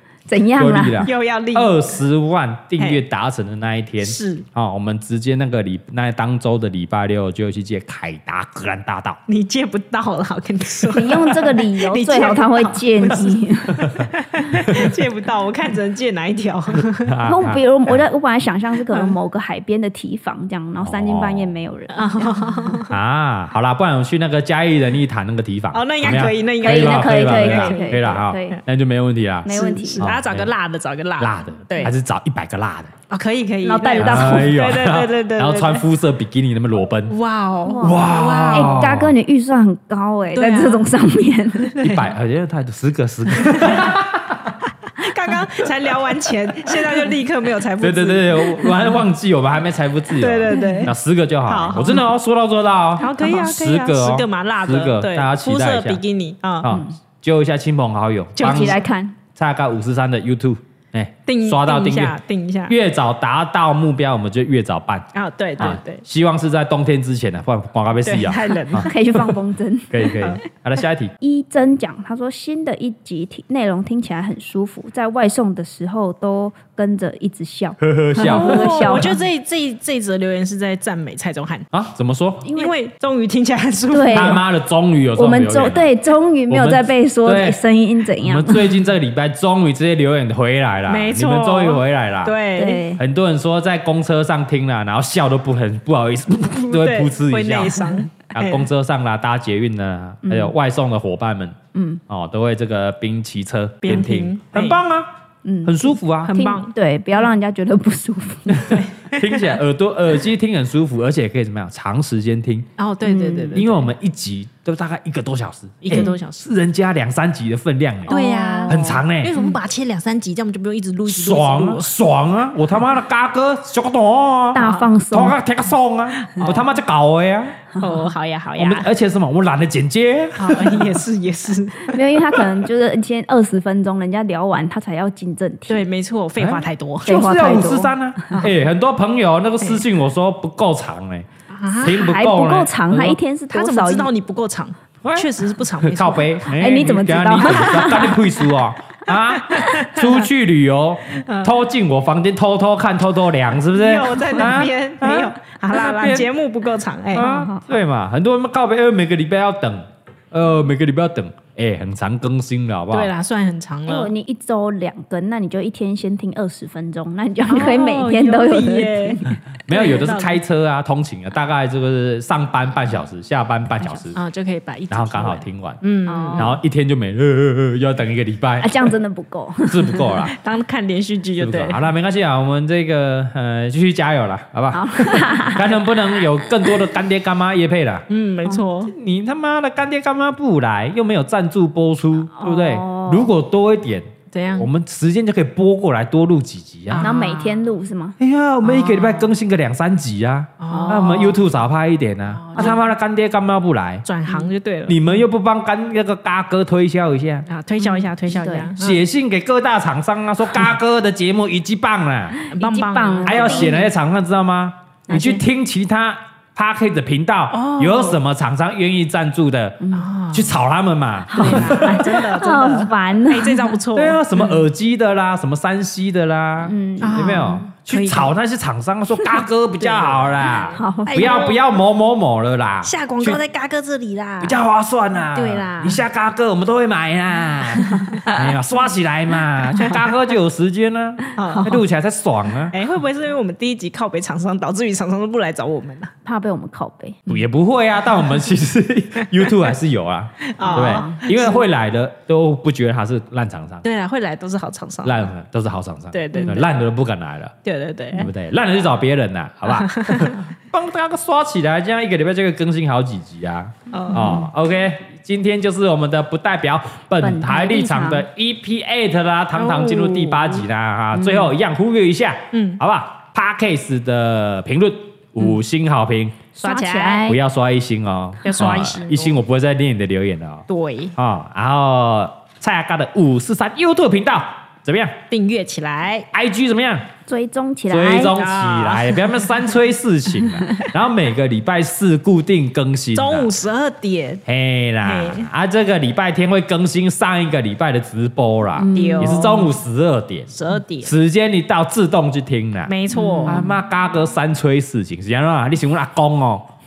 怎样啊就啦立？了又要立二十万订阅达成的那一天是。好，我们直接那个礼那当周的礼拜六就去借凯达格兰大道。你借不到了，我跟你说， 你用这个理由，你最好他会借借不你。 借不到，我看只能借哪一条。 啊然后比如我在我本来想象是可嗯能某个海边的提防这样，然后三更半夜没有人，啊，好啦，不然我去那个嘉义仁义堂那个提法。哦那应该怎么样可以那应该可以吧可以吧可以吧可以可以可以了可以哈可以，那就 没问题啦。没问题是是大家找个辣的，找个辣辣的，对还，是找一百个辣的，哦，可以可以，然后带着对大头哎呦对对对对对，然后对穿，肤色比基尼那么裸奔，哇哦，哇哎，大哥，你预算很高哎，对在啊这种上面， 一 百，好像太多，十个十个， 刚刚才聊 完钱，现在就立刻没有财富，对对， 对，我我还忘记我们还没财富自由，对对对那十个就好好了，好我真的要说到做到好，哦，可以啊，可以十啊，个哦十个嘛，辣的，十个对，大家期肤待色哦一下比基尼啊，啊，揪一下亲朋好友，一帮起来看。大概五十三的 YouTube，哎，定刷到订定一下阅，，定一下。越早达到目标，我们就越早办啊，对对啊对。希望是在冬天之前呢，不然广告被对，吸啊。太冷了。那 可以去放风筝。可以可以，好了，下一题。一真讲，他说新的一集听内容听起来很舒服，在外送的时候都跟着一 直笑。呵呵笑哦笑我觉得这一这一这一则留言是在赞美蔡宗翰，啊？怎么说？因为因为终于听起来很舒服。对，他妈的，终于有这我种们留言终了。对终于没有再被啊我说们对声音怎我样们。最近这个礼拜终于这些留言回来了，没错你们终于回来了。，啊对，对，很多人说在公车上听了，然后笑都不很不好意 思， 都会噗嗤会一笑内。伤。 嗯啊，公车上啦，搭捷运啦，还有外送的伙伴们，嗯，哦，都会这个边骑车边边听听，哎很棒啊，嗯很舒服啊，很棒听对，不要让人家觉得不舒服。听起来耳朵耳机听很舒服，而且也可以怎么样，长时间听，哦，对对对对，因为我们一集都大概一个多小时，一个多小时哎是人家两三集的分量哦哎，对呀很长哎为，什么不把它切两三集，这样我们就不用一直录一直录一直爽录啊爽啊！我他妈的嘎哥小个懂啊，大放松头啊听个松啊，我他妈在搞的呀，哦，好呀好我们呀，而且什么，我懒得剪接，好 也是也是，没有，因为他可能就是先二十分钟，人家聊完他才要进正题。对，没错，废嗯话太多对就是要废话太五多十三啊！哎，很多朋友那个私信我说不够长哎，啊。听还够欸不呢够长，他一。天 是他多怎么少知一？道你不够长喂？确实是不长， 我没错靠背， 哎你怎么知道你怎么知 道？干你屁事哦！啊，出去旅游，嗯偷进我房间偷偷看、偷偷量，是不没是？有在那边，啊没有。好啦，好那啦边节目不够长，哎，啊，对嘛，很多人告别，呃，每个礼拜要等，呃，每个礼拜要等，哎、很常更新了，好不好？对啦，算很长如果了。你一周两更，那你就一天先听二十分钟，那你就可以每天都有哦理的。耶， 没有，对有的是有道理开车啊，通勤啊，大概这个是上班半小时，下班半小时，嗯啊，就可以把一集然后刚好完，听完，哦然后一天就没，呃呃呃，又要等一个礼拜 啊，，这样真的不 够。是不够啦。当看连续剧是就不够对了。好了，没关系啊，我们这个呃继续加油啦，好不好？ 看能不能有更多的干爹干妈夜配啦？嗯，没错，你他妈的干爹干妈不来，又没有赞助播出，对不对哦？如果多一点，怎样我？们时间就可以拨过来多录几集啊。然后每天录是吗？哎呀，我们一个礼拜更新个两三集啊，那我们 YouTube 少拍一点啊。那他妈的干爹干妈不来，转行就对了。你们又不帮干那个嘎哥推销一下，啊，推销一下，推销一下，写信给各大厂商啊，说嘎哥的节目一级棒啦，很棒已经棒棒啊了还要写那些厂商知道吗？你去听其他 p a r k 的频哦道，有什么厂商愿意赞助的，啊！去炒他们嘛。对 啦，真的真好的，烦哎， 啊！这张不错，对啊，什么耳机的啦，什么山西的啦，嗯有没有啊可去以炒那些厂商说嘎哥比较好啦，好不哎要不要某某某了啦，下广告在嘎哥这里啦比，较划算啦，对啦你下嘎哥我们都会买 啦，哎呀，刷起来嘛，现在嘎哥就有时间啦，好录起来才爽啊，哎，会不会是因为我们第一集靠北厂商，导致于厂商都不来找我们呢？怕被我们拷贝。也不会啊，但我们其 实 YouTube 还是有啊，对不哦对？因为会来的都不觉得他是烂厂商，对啦，会来都是好厂商，烂的都是好厂商，对对对烂的都不敢来了。对对对对，不对？烂人就找别人呐， 好不好？帮大家刷起来，这样一个礼拜就可以更新好几集啊！哦，OK，今天就是我们的不代表本台立场的 EP Eight 啦，堂堂进入第八集啦啊！最后一样忽略一下，嗯，好嗯不好？Parkes 的评论五星好评，刷起来不要刷一星哦，哎要刷一哦星哦一星我不会再念你的留言了哦。对，哦，然后蔡阿嘎的五四三 YouTube 频道怎么样订阅起来， ？IG 怎么样？追踪起来，追踪起啊来，不要那么三催四请 啊。然后每个礼拜四固定更新，中午。十二点，嘿啦嘿，啊，这个礼拜天会更新上一个礼拜的直播啦，丢也是中午十二点，十二点，时间一到自动去听啦。没错，啊妈，嘎哥三催四请，是安怎样？你想我阿公哦，